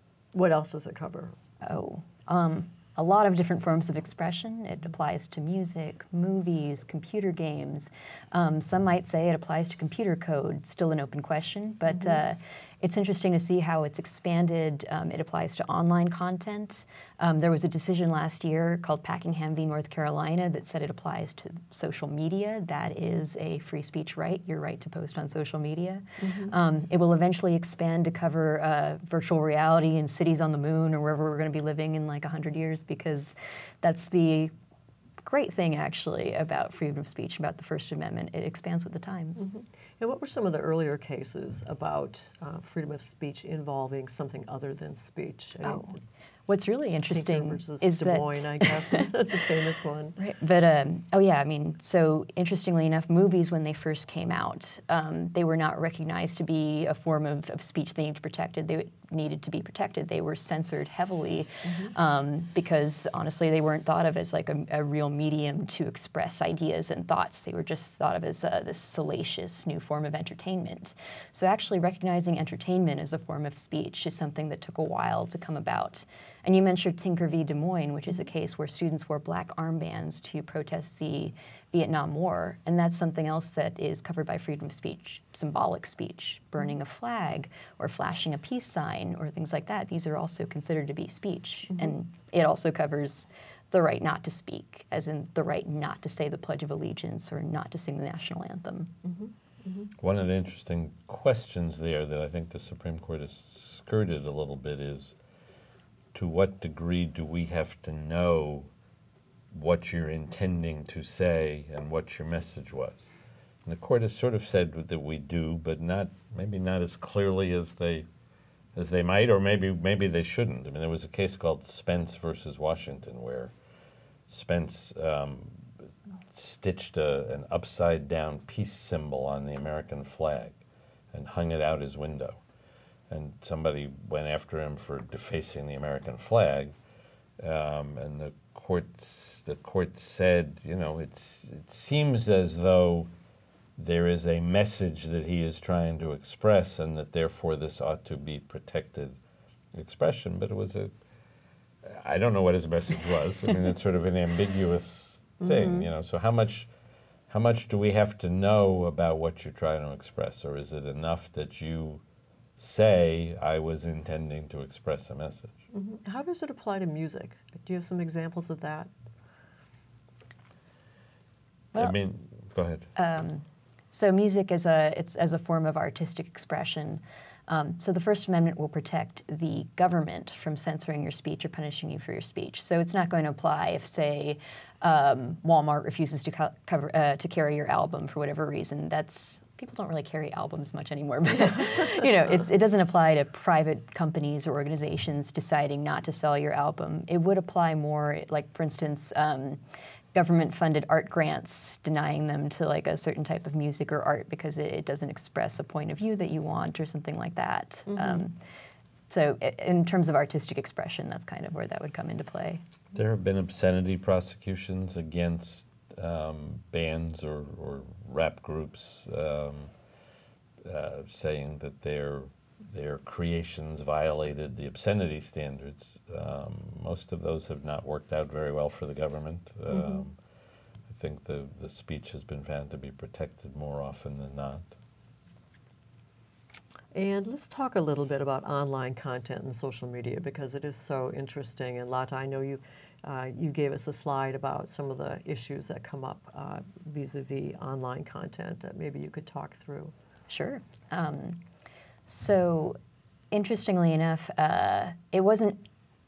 What else does it cover? Oh, um, a lot of different forms of expression. It applies to music, movies, computer games. Um, some might say it applies to computer code, still an open question, but uh, it's interesting to see how it's expanded. Um, it applies to online content. Um, there was a decision last year called Packingham v. North Carolina that said it applies to social media. That is a free speech right, your right to post on social media. Um, it will eventually expand to cover uh, virtual reality in cities on the moon or wherever we're going to be living in like 100 years because that's the great thing actually about freedom of speech, about the First Amendment. It expands with the times. And what were some of the earlier cases about uh, freedom of speech involving something other than speech? I mean, Oh, what's really interesting is Des that Moines, I guess, is the famous one. Right, but um, oh yeah, I mean, so interestingly enough, movies when they first came out, um, they were not recognized to be a form of, of speech they needed to protected. They needed to be protected. They were censored heavily um, because honestly, they weren't thought of as like a, a real medium to express ideas and thoughts. They were just thought of as uh, this salacious new form of entertainment. So actually, recognizing entertainment as a form of speech is something that took a while to come about. And you mentioned Tinker v. Des Moines, which is a case where students wore black armbands to protest the Vietnam War. And that's something else that is covered by freedom of speech, symbolic speech, burning a flag or flashing a peace sign or things like that. These are also considered to be speech. Mm-hmm. And it also covers the right not to speak, as in the right not to say the Pledge of Allegiance or not to sing the national anthem. Mm-hmm. Mm-hmm. One of the interesting questions there that I think the Supreme Court has skirted a little bit is to what degree do we have to know what you're intending to say and what your message was? And the court has sort of said that we do, but not maybe not as clearly as they as they might, or maybe maybe they shouldn't. I mean, there was a case called Spence versus Washington where Spence um, stitched a, an upside down peace symbol on the American flag and hung it out his window. And somebody went after him for defacing the American flag. Um, and the courts, the court said, you know, it's, it seems as though there is a message that he is trying to express, and that therefore this ought to be protected expression. But it was a, I don't know what his message was. I mean, it's sort of an ambiguous mm-hmm. thing, you know. So how much, how much do we have to know about what you're trying to express, or is it enough that you say I was intending to express a message? How does it apply to music? Do you have some examples of that? I mean, go ahead. So music is a it's as a form of artistic expression. Um, so the First Amendment will protect the government from censoring your speech or punishing you for your speech. So it's not going to apply if, say, um, Walmart refuses to co- cover uh, to carry your album for whatever reason. That's people don't really carry albums much anymore, but you know, it's, it doesn't apply to private companies or organizations deciding not to sell your album. It would apply more, like for instance. Um, government-funded art grants, denying them to like a certain type of music or art because it, it doesn't express a point of view that you want or something like that. Um, so, i- in terms of artistic expression, that's kind of where that would come into play. There have been obscenity prosecutions against um, bands or, or rap groups um, uh, saying that their their creations violated the obscenity standards. Um, most of those have not worked out very well for the government. Um, I think the, the speech has been found to be protected more often than not. And let's talk a little bit about online content and social media because it is so interesting. And Lata, I know you, uh, you gave us a slide about some of the issues that come up uh, vis-a-vis online content that maybe you could talk through. Sure. Um, so, interestingly enough, uh, it wasn't